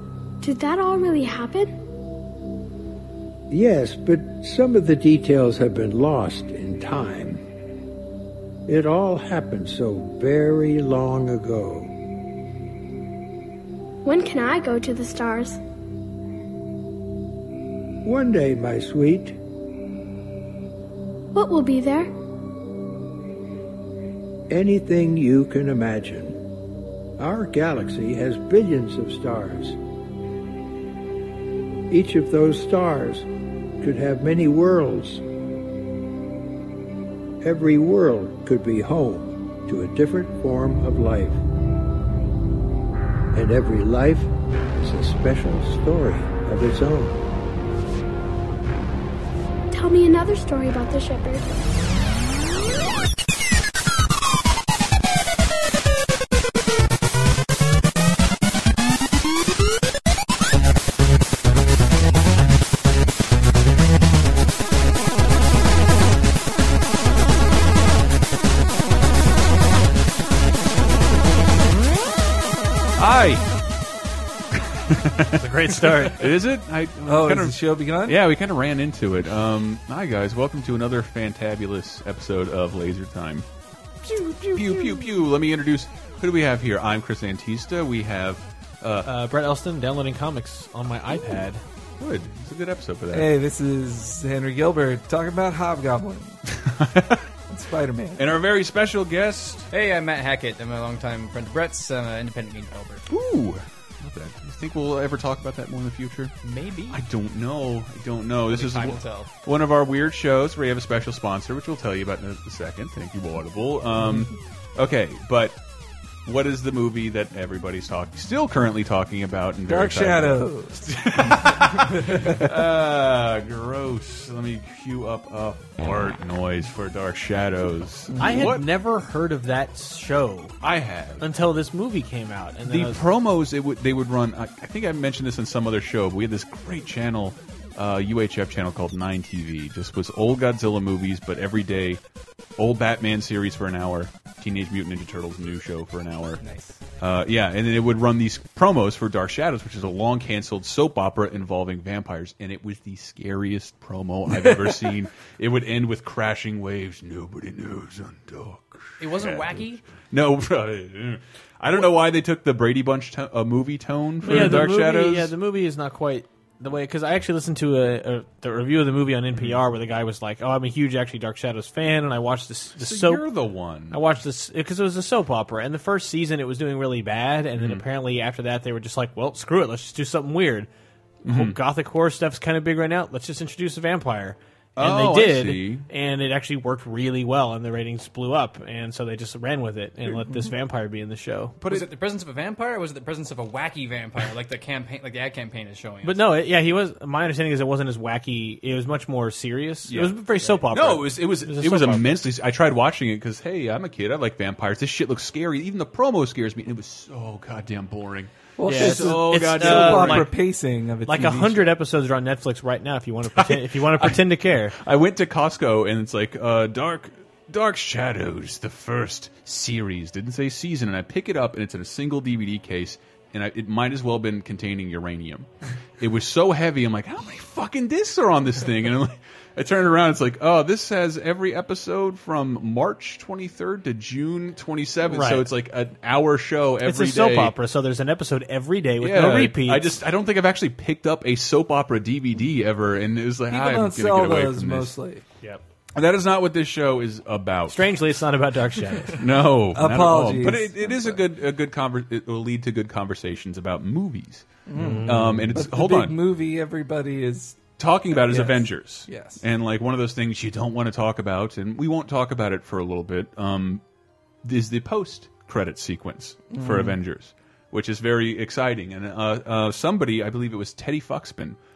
Did that all really happen? Yes, but some of the details have been lost in time. It all happened so very long ago. When can I go to the stars? One day, my sweet, What will be there? anything you can imagine. Our galaxy has billions of stars. Each of those stars could have many worlds. Every world could be home to a different form of life. And every life is a special story of its own. Tell me another story about the shepherd. Hi. It's a great start. Is it? I oh, kind is of the show begun? Yeah, we kind of ran into it. Um, hi guys, welcome to another fantabulous episode of Laser Time. Pew pew pew pew. Let me introduce who do we have here? I'm Chris Antista. We have uh, Uh, Brett Elston downloading comics on my iPad. good. It's a good episode for that. Hey, this is Henry Gilbert talking about Hobgoblin. Spider Man. And our very special guest. Hey, I'm Matt Hackett. I'm a longtime friend of Brett's. I'm an independent game developer. Ooh, love that. You think we'll ever talk about that more in the future? Maybe. I don't know. I don't know. This is time one- will tell. one of our weird shows where we have a special sponsor, which we'll tell you about in a second. Thank you, Audible. Um, okay, but what is the movie that everybody's talking, still currently talking about? And very Dark excited Shadows. about? Ah, gross. Let me cue up a fart noise for Dark Shadows. I had What? never heard of that show I have. until this movie came out. And then the I was- promos it would they would run. I, I think I mentioned this in some other show. But we had this great channel, uh, UHF channel called Nine TV. Just was old Godzilla movies, but every day, old Batman series for an hour, Teenage Mutant Ninja Turtles new show for an hour. Nice. Uh, yeah, and then it would run these promos for Dark Shadows, which is a long canceled soap opera involving vampires, and it was the scariest promo I've ever seen. It would end with crashing waves. Nobody knows on Dark. It wasn't Shadows." wacky? No, I don't know why they took the Brady Bunch to uh, movie tone for yeah, the Dark movie, Shadows. Yeah, the movie is not quite the way because I actually listened to a, a the review of the movie on NPR where the guy was like, "Oh, I'm a huge actually Dark Shadows fan, and I watched this the so soap." you're the one. I watched this because it was a soap opera, and the first season it was doing really bad, and Mm-hmm. then apparently after that they were just like, "Well, screw it, let's just do something weird." Ho- Mm-hmm. Gothic horror stuff's kind of big right now. Let's just introduce a vampire, and Oh, I they did, see. and it actually worked really well, and the ratings blew up, and so they just ran with it and let this Mm-hmm. vampire be in the show. But was it, the presence of a vampire, or was it the presence of a wacky vampire, like the campaign, like the ad campaign is showing? But us? no, it, yeah, he was. My understanding is it wasn't as wacky. It was much more serious. Yeah. It was very soap opera. No, it was it was it was, soap opera. immensely. I tried watching it because hey, I'm a kid. I like vampires. This shit looks scary. Even the promo scares me. It was so goddamn boring. Well, Yeah, it's, it's- so it's, goddamn uh, opera like- pacing of a Like TV a hundred show. episodes are on Netflix right now. If you want to pretend, if you want to pretend to care, I went to Costco and it's like uh, Dark Dark Shadows, the first series. Didn't say season, and I pick it up and it's in a single DVD case, and I, it might as well have been containing uranium. it was so heavy. I'm like, how many fucking discs are on this thing? And I'm like, I turn it around. It's like, oh, this has every episode from March 23rd to June 27th. Right. So it's like an hour show every day. it's a soap opera. So there's an episode every day with Yeah, no repeats. I just I don't think I've actually picked up a soap opera DVD ever, and it was like "Ah, People I'm don't gonna sell get away those from this. mostly. Yep. That is not what this show is about. Strangely, it's not about Dark Shadows. No, not at all. Apologies. But it, it is a good a good conver- It will lead to good conversations about movies. Um, and it's Mm. But the hold big on. movie everybody is talking about is Yes. Avengers. Yes. And like one of those things you don't want to talk about, and we won't talk about it for a little bit, um, is the post credit sequence Mm. for Avengers, which is very exciting. And uh, uh, somebody, I believe it was Teddy Fuxpin.